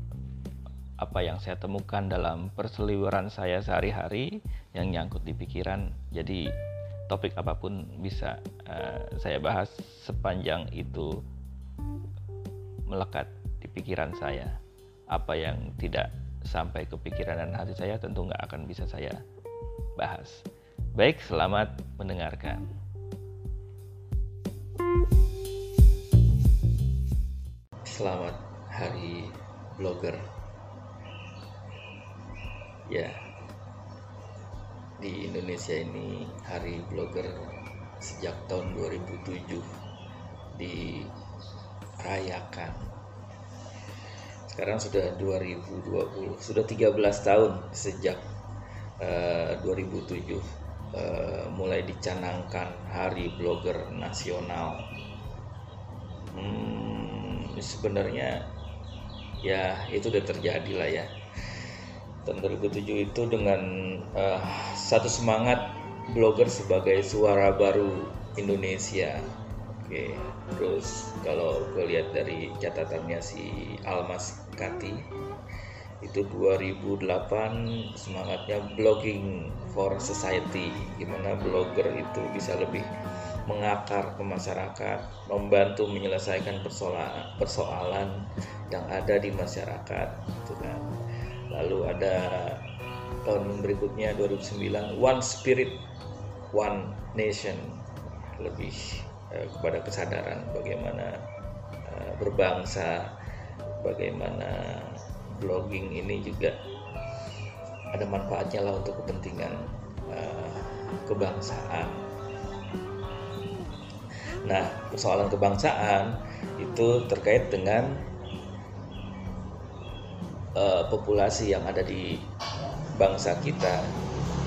Apa yang saya temukan dalam perseliweran saya sehari-hari yang nyangkut di pikiran. Jadi topik apa pun bisa uh, saya bahas sepanjang itu melekat di pikiran saya. Apa yang tidak sampai ke pikiran dan hati saya tentu nggak akan bisa saya bahas. Baik, selamat mendengarkan. Selamat Hari Blogger. Ya, di Indonesia ini Hari Blogger sejak tahun 2007 dirayakan. Sekarang sudah 2020, sudah 13 tahun sejak uh, 2007 uh, mulai dicanangkan Hari Blogger Nasional. Hmm, sebenarnya ya itu udah terjadi lah ya. Tahun 2007 itu dengan uh, satu semangat blogger sebagai suara baru Indonesia. Oke, terus kalau gue lihat dari catatannya si Almas Kati itu 2008 semangatnya blogging for society. Gimana blogger itu bisa lebih mengakar ke masyarakat membantu menyelesaikan persoalan persoalan yang ada di masyarakat gitu kan. Lalu ada tahun berikutnya 2009 one spirit one nation. Lebih eh, kepada kesadaran bagaimana eh, berbangsa bagaimana blogging ini juga ada manfaatnya lah untuk kepentingan uh, kebangsaan. Nah, persoalan kebangsaan itu terkait dengan uh, populasi yang ada di bangsa kita,